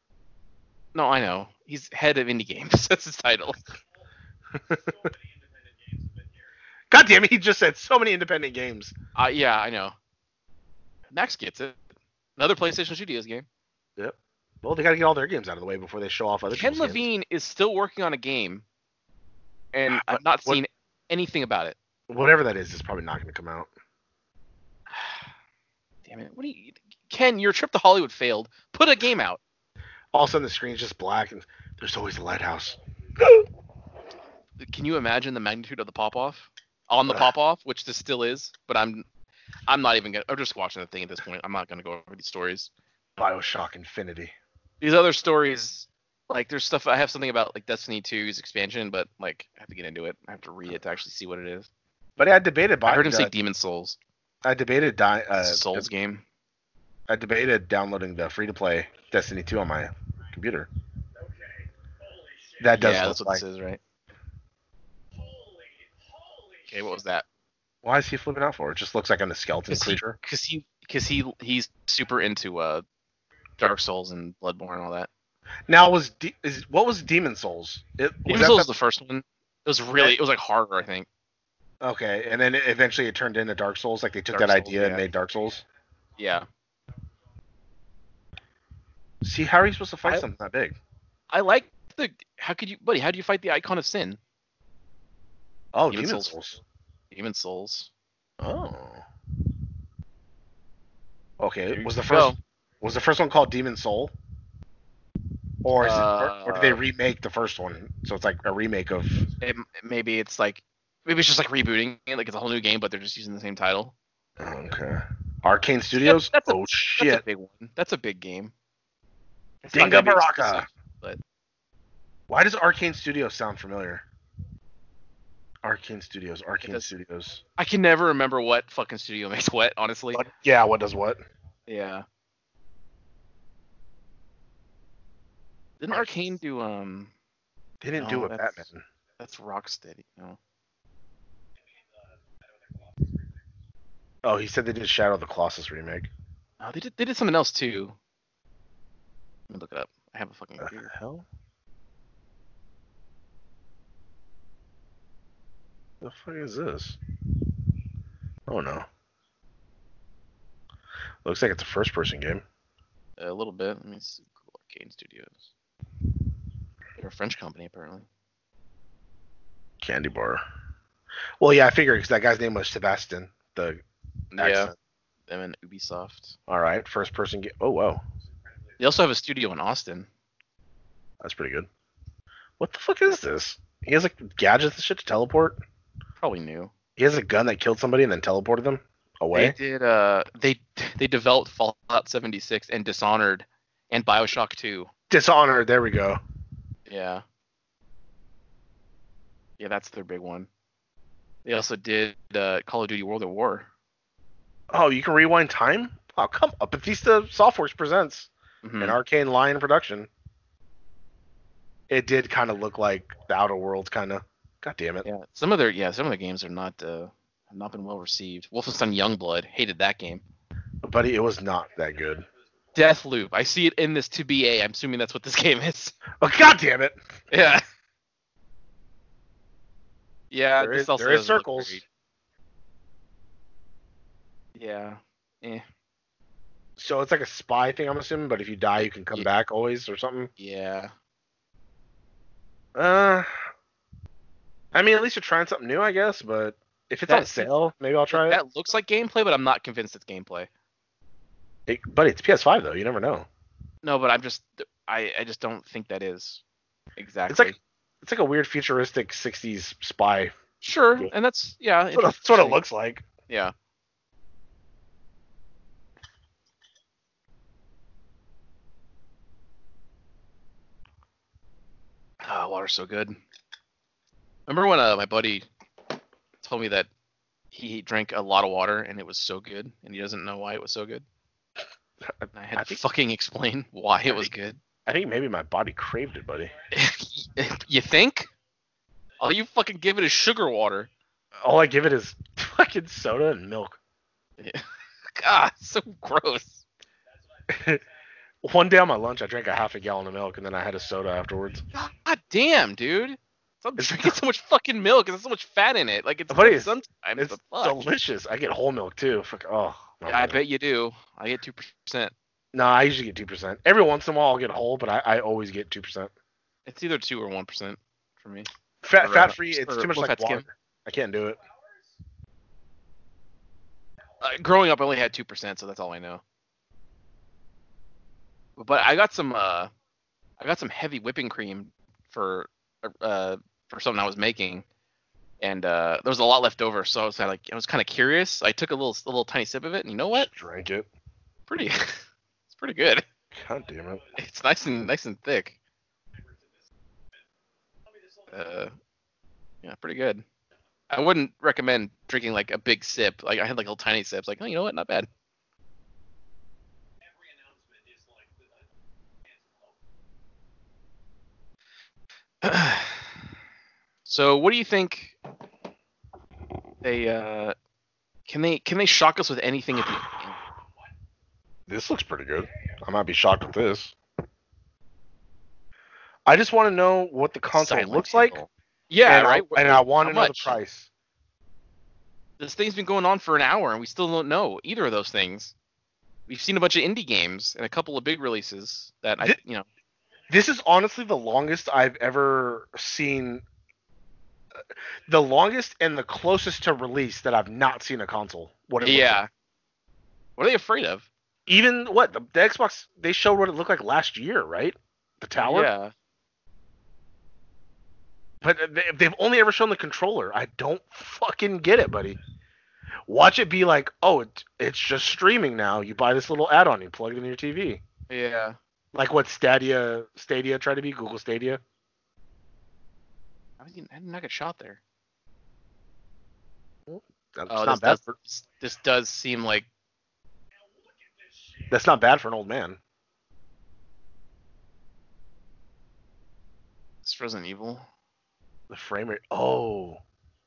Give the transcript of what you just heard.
No, I know. He's head of indie games. That's his title. God damn it. He just said so many independent games. Uh, yeah, I know. Max gets it. Another PlayStation Studios game. Well, they got to get all their games out of the way before they show off other Ken people's games. Levine is still working on a game, and What- I've not Ah, what- seen anything about it. Whatever that is, it's probably not going to come out. Damn it! What do you, Ken? Your trip to Hollywood failed. Put a game out. All of a sudden, the screen's just black and there's always a lighthouse. Can you imagine the magnitude of the pop off? On the Ugh. pop off, which this still is, but I'm, I'm not even gonna. I'm just watching the thing at this point. I'm not gonna go over these stories. Bioshock Infinity. these other stories like there's stuff i have something about like destiny 2's expansion but like i have to get into it i have to read it to actually see what it is But I debated. i heard him uh, say demon souls I debated. Di- uh, souls game I debated downloading the free to play Destiny 2 on my computer. That does yeah look that's what like. this is right okay what was that Why is he flipping out for? It just looks like I'm a skeleton Is he- creature. because he because he he's super into uh dark souls and bloodborne and all that Now was de- is what was Demon Souls? It, was demon that souls is the- the first one it was really it was like harder i think okay, and then it- eventually it turned into Dark Souls. Like they took Dark that Souls, idea and yeah. made Dark Souls. yeah See, how are you supposed to fight I- something that big? i like the how could you buddy how do you fight the icon of sin Oh, Demon Demon, Souls. Souls. demon souls Oh. Okay, There was the you first go. was the first one called Demon Soul? Or is it, or, or did they Uh, remake the first one? So it's like a remake of it, maybe it's like maybe it's just like rebooting it like it's a whole new game but they're just using the same title Okay. Arcane Studios? that's a- oh that's shit. a big one that's a big game It's not Dinga gonna be Baraka. specific, but- Why does Arcane Studios sound familiar? Arcane Studios, Arcane does- Studios. i can never remember what fucking studio makes what honestly What- yeah, what does what? yeah didn't arcane do um They didn't No, do it that's- Batman. that's rocksteady no Oh, he said they did Shadow of the Colossus remake. no Oh, they did they did something else too let me look it up i have a fucking What computer. the hell? The fuck is this? Oh no. Looks like it's a first person game. a little bit let me see cool arcane studios they're a french company apparently Candy bar. Well, yeah, I figured because that guy's name was Sebastian. The accent. them and ubisoft All right, first person game. Oh wow. They also have a studio in Austin. That's pretty good. What the fuck is this? He has like gadgets and shit to teleport. Probably new. He has a gun that killed somebody and then teleported them away. They did. Uh, they they developed Fallout 76 and Dishonored and Bioshock 2. Dishonored. There we go. Yeah. Yeah, that's their big one. They also did uh, Call of Duty World at War. Oh, you can rewind time. Oh, come on. Bethesda Softworks presents Mhm. an arcane lion production. It did kind of look like the Outer Worlds, kind of. God damn it. Yeah, some of their yeah some of their games are not uh, have not been well received. Wolfenstein Youngblood hated that game. Buddy, it was not that good. Deathloop. I see it in this 2BA. I'm assuming that's what this game is. Oh, god damn it. Yeah. Yeah, There this is- also there is doesn't look circles. great. Yeah. Eh, So it's like a spy thing, I'm assuming, but if you die, you can come Yeah. back always or something. yeah. Uh, I mean, at least you're trying something new, I guess. But if it's on That's- sale, maybe I'll try it. That looks like gameplay, but I'm not convinced it's gameplay. it. But it's PS5 though. You never know. No, but I'm just I I just don't think that is exactly. It's like it's like a weird futuristic '60s spy. sure, Yeah. and that's yeah. That's what, it- that's what it interesting. looks like. Yeah. Oh, water's so good. Remember when uh, my buddy told me that he drank a lot of water and it was so good, and he doesn't know why it was so good. And I had I to think- fucking explain why it was good. I think maybe my body craved it, buddy. you think? All you fucking give it is sugar water. All I give it is fucking soda and milk. God, so gross. One day on my lunch, I drank a half a gallon of milk, and then I had a soda afterwards. God damn, dude. I'm It's- drinking so much fucking milk. There's so much fat in it. Like it's Buddy, it's- sometimes It's the fuck. delicious. I get whole milk too. Fuck. Oh. my I God. bet you do. I get two percent. No, I usually get two percent. Every once in a while, I'll get whole, but I, I always get two percent. It's either two or one percent for me. Fat, Or, uh, fat free. It's or too much low like fat skim. water. I can't do it. Uh, growing up, I only had two percent, so that's all I know. But I got some, uh, I got some heavy whipping cream for, uh, for something I was making, and uh, there was a lot left over. So I was kinda like, I was kind of curious. I took a little, a little tiny sip of it, and you know what? Just Drank it. Pretty, it's pretty good. God damn it. It's nice and nice and thick. Uh, yeah, pretty good. I wouldn't recommend drinking like a big sip. Like I had like little tiny sips. Like, oh, you know what? Not bad. so, what do you think? They uh, can they can they shock us with anything at the end? This looks pretty good. I might be shocked with this. I just want to know what the console Silent looks like. Hill. Yeah, and right. I, and I want to how know the much? price. this thing's been going on for an hour and we still don't know either of those things. We've seen a bunch of indie games and a couple of big releases that I, Th- you know, This is honestly the longest I've ever seen. The longest and the closest to release that I've not seen a console. What it looks yeah. like. What are they afraid of? Even what the, the Xbox they showed what it looked like last year, right? The tower. Yeah. But they, they've only ever shown the controller. I don't fucking get it, buddy. Watch it be like, oh, it, it's just streaming now. You buy this little add-on, you plug it in your TV, Yeah. like what Stadia Stadia tried to be, Google Stadia. I didn't, I did not get shot there. That's Oh, not this bad. does, for, this does seem like that's not bad for an old man. it's Resident Evil. The frame rate. Oh.